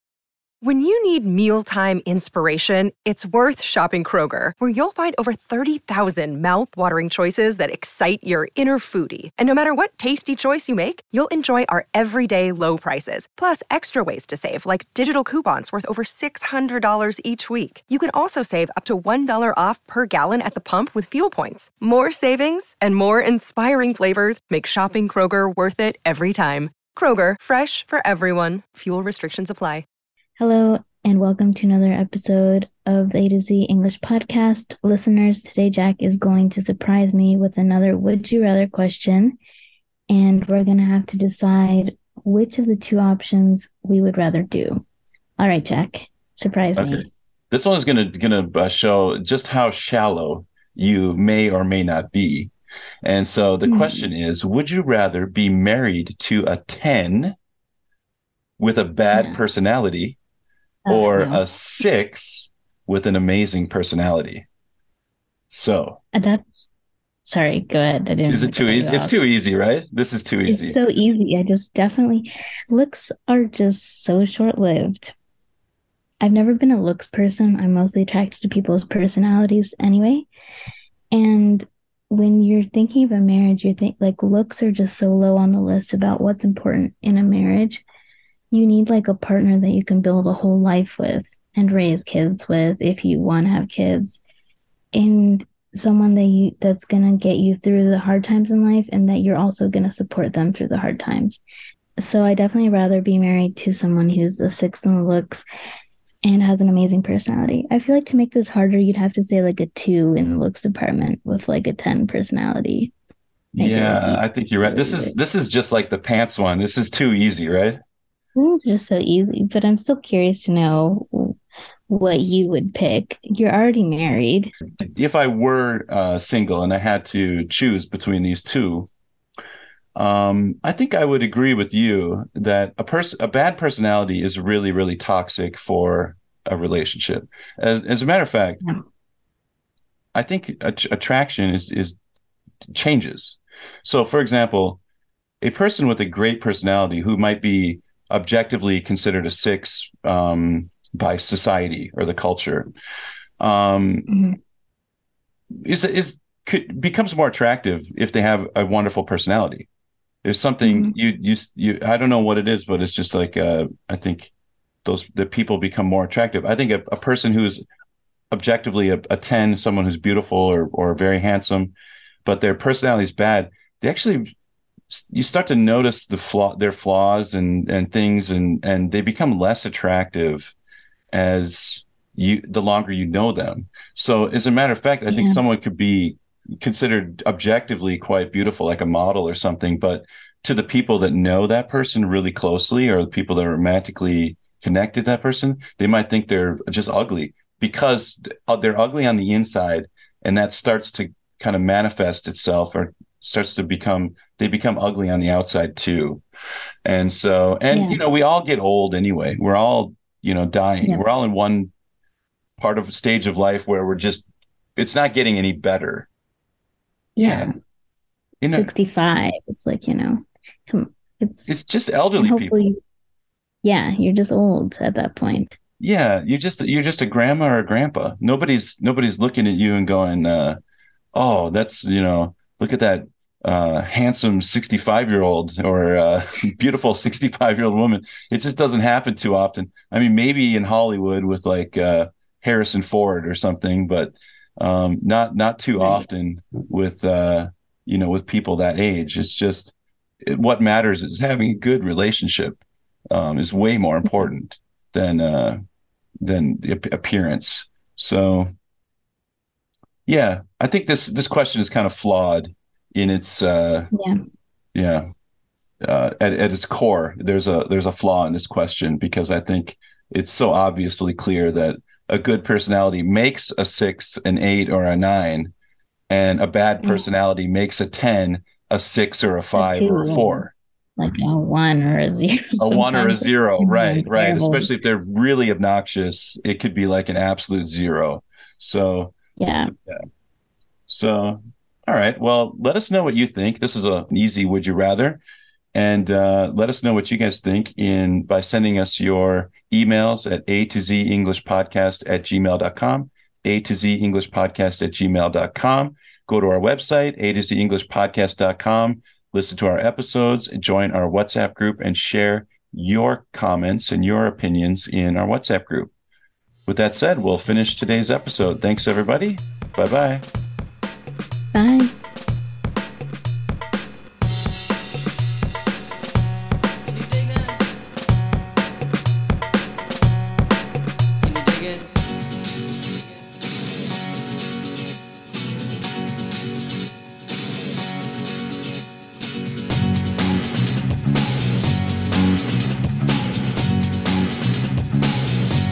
When you need mealtime inspiration, it's worth shopping Kroger, where you'll find over 30,000 mouthwatering choices that excite your inner foodie. And no matter what tasty choice you make, you'll enjoy our everyday low prices, plus extra ways to save, like digital coupons worth over $600 each week. You can also save up to $1 off per gallon at the pump with fuel points. More savings and more inspiring flavors make shopping Kroger worth it every time. Kroger, fresh for everyone. Fuel restrictions apply. Hello, and welcome to another episode of the A to Z English podcast. Listeners, today Jack is going to surprise me with another Would You Rather question, and we're going to have to decide which of the two options we would rather do. All right, Jack, surprise Okay. me. This one is gonna gonna uh, show just how shallow you may or may not be. And so the Hmm. question is: Would you rather be married to a ten with a bad Yeah. personality, or no. a six with an amazing personality? So That's sorry. Go ahead. I didn't. is it too easy? It's too easy, right? This is too easy. It's so easy. I just definitely looks are just so short lived. I've never been a looks person. I'm mostly attracted to people's personalities anyway. And when you're thinking of a marriage, you think like looks are just so low on the list about what's important in a marriage. You need like a partner that you can build a whole life with and raise kids with if you want to have kids. And someone that you that's gonna get you through the hard times in life and that you're also gonna support them through the hard times. So I definitely rather be married to someone who's a six in the looks and has an amazing personality. I feel like to make this harder, you'd have to say like a two in the looks department with like a ten personality. Make it yeah, easy. I think you're right. This is this is just like the pants one. This is too easy, right? This is just so easy, but I'm still curious to know what you would pick. You're already married. if I were uh, single and I had to choose between these two, um, I think I would agree with you that a person, a bad personality, is really, really toxic for a relationship. As, as a matter of fact, Yeah. I think att- attraction is is changes. So, for example, a person with a great personality who might be objectively considered a six um, by society or the culture. Um, Mhm. is is could becomes more attractive if they have a wonderful personality. There's something Mhm. you you you I don't know what it is, but it's just like uh, I think those the people become more attractive. I think a, a person who's objectively a, a ten, someone who's beautiful or or very handsome, but their personality is bad, they actually you start to notice the flaw their flaws and and things and and they become less attractive as you the longer you know them. So as a matter of fact i think someone could be considered objectively quite beautiful like a model or something but to the people that know that person really closely or the people that are romantically connected to that person they might think they're just ugly because uh, they're ugly on the inside and that starts to kind of manifest itself or starts to become they become ugly on the outside too and so and Yeah. you know we all get old anyway we're all you know dying Yeah. we're all in one part of stage of life where we're just it's not getting any better Yeah. you know 65. It's like, you know, come it's it's just elderly people hopefully yeah, you're just old at that point. yeah you're just you're just a grandma or a grandpa nobody's nobody's looking at you and going uh oh that's you know look at that uh handsome 65 year old or uh beautiful 65 year old woman. It just doesn't happen too often. I mean maybe in hollywood with like uh harrison ford or something but um not not too often with uh you know with people that age. It's just it, what matters is having a good relationship um is way more important than uh than appearance. So yeah i think this this question is kind of flawed in its uh Yeah. yeah uh at, at its core there's a there's a flaw in this question because i think it's so obviously clear that a good personality makes a six, an eight, or a nine, and a bad personality makes a 10, a six, or a five, or a four. Like a one or a zero. A one or a zero, right, right. Especially if they're really obnoxious, it could be like an absolute zero. So, Yeah. so, all right. Well, let us know what you think. This is a, an easy would you rather. And uh, let us know what you guys think in by sending us your emails at a to z English podcast at gmail.com, a to z English podcast at gmail.com. Go to our website, a to z English podcast.com, listen to our episodes, join our WhatsApp group, and share your comments and your opinions in our WhatsApp group. With that said, we'll finish today's episode. Thanks, everybody. Bye bye.